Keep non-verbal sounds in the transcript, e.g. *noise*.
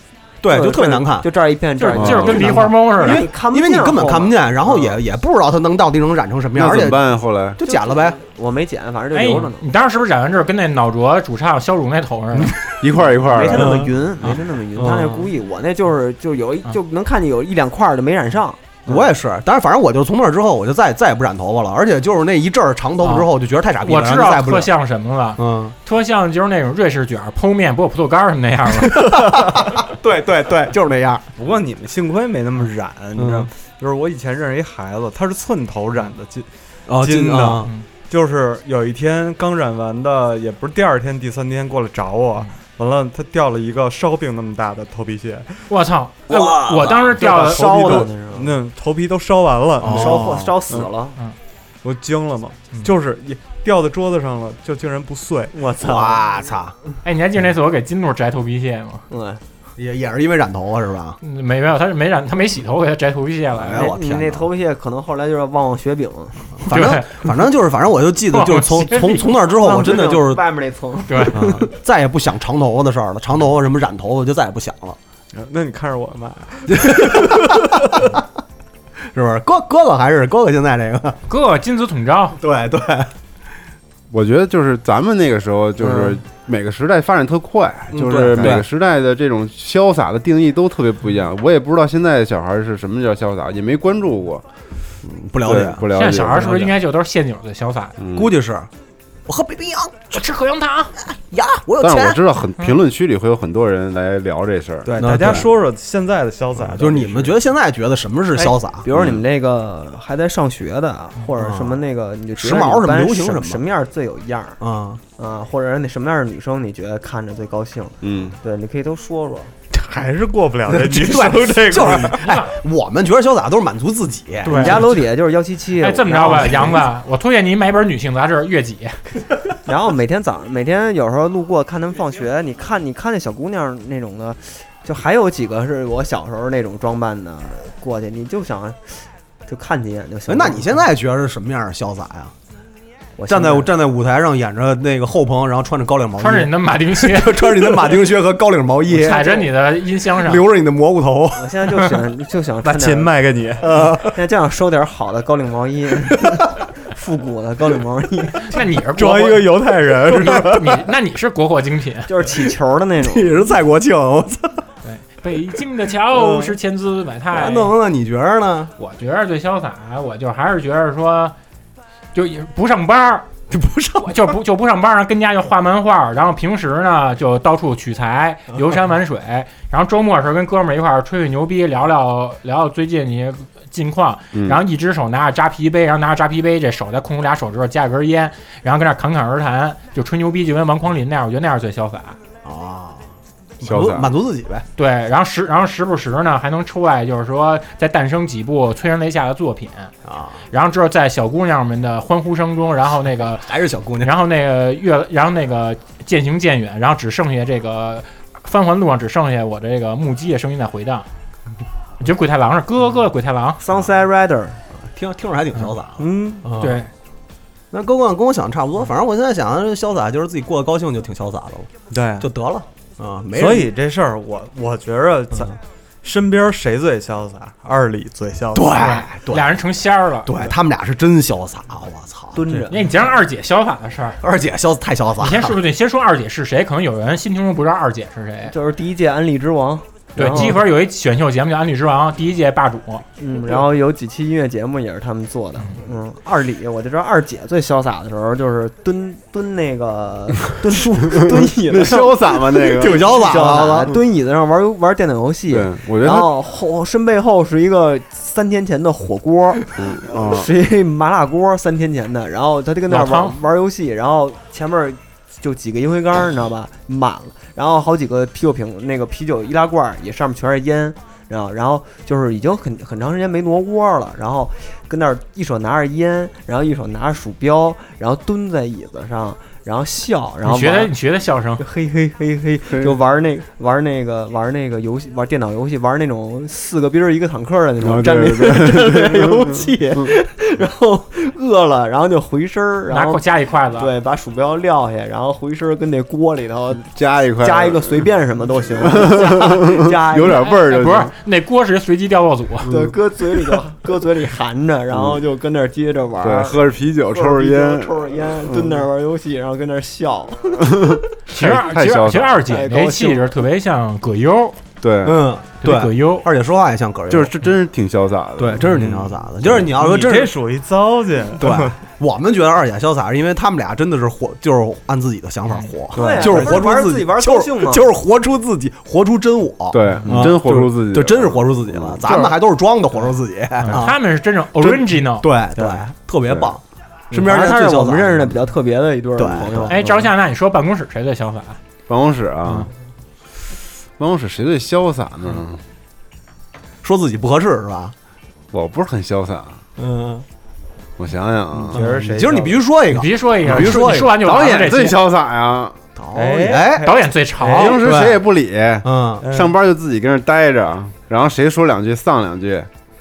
对，就就特别难看，就这儿一片，这儿一片因哎因为为你看不因为你见根本后看不面见，然后也也不知道它能到底能染成什么样，那而怎么且办啊？后来就剪了呗。我没剪，反正就哎留着呢。，你当时是不是染完之后跟那脑浊主唱肖汝那头似的？一块儿一块儿没的他那么匀，没他那么匀，嗯他那是故意。我那就是就有一就能看见有一两块儿的没染上，我也是，但是反正我就从那儿之后，我就再再也不染头发了，而且就是那一阵儿长头发之后，我就觉得太傻逼了，我知然后就再道也不特染。像什么了，嗯，特像就是那种瑞士卷儿剖面不有葡萄干儿什么那样了。对对对，就是那样。不过你们幸亏没那么染，你知道吗，就是我以前认识一孩子，他是寸头染的金，哦金金的啊，就是有一天刚染完的，也不是第二天、第三天过来找我，完了他掉了一个烧饼那么大的头皮屑， *laughs* 我操！哎我我当时就掉把了头皮都嗯那头皮都烧完了，烧破烧死了。嗯我惊了嘛，就是也掉在桌子上了，就竟然不碎，我操我操！哎，你还记得那次我给金柱摘头皮屑吗？对，也也是因为染头啊发是吧？嗯没没有，他是没染，他没洗头，给他摘头皮屑了。哎呦我你那头皮屑可能后来就是旺旺雪饼，反正反正就是，反正我就记得，就是 *laughs* 从从从那之后，我真的就是外面那层，啊再也不想长头发的事儿了。长头发什么染头发，就再也不想了，那你看着我吧，是不是？哥哥哥还是哥哥现在这个哥哥金子统招， *laughs* 对对，我觉得就是咱们那个时候，就是嗯每个时代发展特快，嗯就是对每个时代的这种潇洒的定义都特别不一样。我也不知道现在小孩是什么叫潇洒，也没关注过， *laughs* 不了解对不了解。现在小孩是不是应该就都是陷阱的潇洒？嗯估计是。我喝北冰洋，我吃口香糖，呀，我但是我知道很评论区里会有很多人来聊这事儿。对哎大家说说现在的潇洒，啊就是你们觉得现在觉得什么是潇洒？比如说嗯你们那个还在上学的啊，或者什么那个，你就觉时得髦你什么班流行什什么什么样最有样儿啊啊，或者那什么样的女生你觉得看着最高兴？嗯，对，你可以都说说。 *laughs* 还是过不了这女 *laughs* 生对，这就是个。哎，我们觉得潇洒都是满足自己。对你家楼底下就是幺七七哎，这么着吧，杨子，我推荐你买本女性杂志《月几》， *laughs* 然后每天早上，每天有时候路过看他们放学，你看你看那小姑娘那种的，就还有几个是我小时候那种装扮的，过去你就想就看几眼就行哎了。那你现在觉得是什么样的潇洒呀？我站现在站在舞台上演着那个后棚，然后穿着高领毛衣，穿着你的马丁靴穿着你的马丁靴和高领毛衣， *laughs* 踩着你的音箱上，留着你的蘑菇头。我我现在就想 *laughs* 就想把穿琴点卖给你，现在就想收点好的高领毛衣， *laughs* 复古的高领毛 *laughs* 衣。那你是装一个犹太人是吧？你那你是国货精品，就是起球的那种。 *laughs* 你是蔡国庆，我操！北京的桥是千姿百态。那那你觉得呢？我觉得最潇洒，我就还是觉得说，就也不上班儿，就不上，就不就不上班儿，然后跟家就画漫画儿，然后平时呢就到处取材、游山玩水，然后周末的时候跟哥们儿一块儿吹吹牛逼，聊聊聊聊最近一些近况，嗯然后一只手拿着扎啤杯，然后拿着扎啤杯这手再空出俩手指头夹着根烟，然后跟那儿侃侃而谈，就吹牛逼，就跟王匡林那样，我觉得那样最潇洒。啊，潇洒满足自己呗。对，然后时然后时不时呢还能出来，就是说再诞生几部催人泪下的作品啊，然后之后在小姑娘们的欢呼声中，然后那个还是小姑娘，然后那个越然后那个渐行渐远，然后只剩下这个翻环路上只剩下我这个木屐的声音在回荡。我觉得鬼太郎是咯咯的鬼太郎，Sunset Rider，听听着还挺潇洒。啊嗯，对。那哥哥跟我想的差不多，反正我现在想的潇洒就是自己过得高兴就挺潇洒的了，对，就得了啊。没人嗯哎所以这事儿我我觉着咱身边谁最潇洒？二李最潇洒，对俩人成仙儿了。对他们俩是真潇洒，我操，蹲对，。那你讲讲二姐潇洒的 *laughs* 事儿。二姐潇太潇洒了，你先说说，你先说二姐是谁？可能有人新听众不知道二姐是 *laughs* 谁。就是第一届安利之王。对然，后集合有一选秀节目叫《安利之王》，第一届霸主。嗯，然后有几期音乐节目也是他们做的。嗯，二李，我就知道二姐最潇洒的时候就是蹲蹲那个蹲树蹲椅那子上，潇洒吗？那个挺潇洒潇啊洒，蹲椅子上玩玩电脑游戏对。我觉得然他后后身背后是一个三天前的火锅，嗯啊是一麻辣锅，三天前的。然后他就跟那儿老玩汤玩游戏，然后前面就几个烟灰缸，你知道吧，满了，然后好几个啤酒瓶，那个啤酒易拉罐儿也上面全是烟，然后然后就是已经很很长时间没挪窝了，然后跟那儿一手拿着烟，然后一手拿着鼠标，然后蹲在椅子上，然后笑，然后你学玩的你学的笑声，嘿嘿嘿嘿，就玩那玩那个玩那个游戏，玩电脑游戏，玩那种四个兵儿一个坦克的那啊种对战略对对嗯战略游戏， *laughs* 然后饿了，然后就回身儿，拿然后筷夹一筷子。对，把鼠标撂下，然后回身儿跟那锅里头加一块，加一个随便什么都 *laughs* 行，加哎有点味儿就哎不是行，那锅是随机掉落组。对，搁嘴里头，搁嘴里含着，然后就跟那儿接着玩嗯对，儿，喝着啤酒，抽着烟，嗯抽着烟，蹲那儿玩游戏，然后跟那儿笑，其实二太其实潇洒其实二姐哎那高兴气质特别像葛优，对，嗯，特别葛对，优。二姐说话也像葛优，就是这真是挺潇洒的，对，真是挺潇洒的。就是你要说嗯你真是这属于糟践。 *laughs* 对，我们觉得二姐潇洒，是因为他们俩真的是活，就是按自己的想法活，对啊就是活玩儿出自己己，玩儿就高兴是嘛就是活出自己，活出真我。对啊你真活出自己嗯就就真是活出自己了。咱们还都是装的活出自己，啊嗯他们是真正 original。对对，特别棒。身边人他最是我潇们认洒。识的比较特别的一对儿朋友。哎，赵夏，那你说办公室谁最潇洒？办公室啊，办公室谁最潇洒呢？说自己不合适是吧？我不是很潇洒，嗯，我想想啊，觉得谁？其实你必须说一个你，别说一个，你别说说一个你说完就完导了演这最期潇洒呀，导哎导演最潮平时谁也不理，嗯上班就自己跟那儿待着，然后谁说两句丧两句，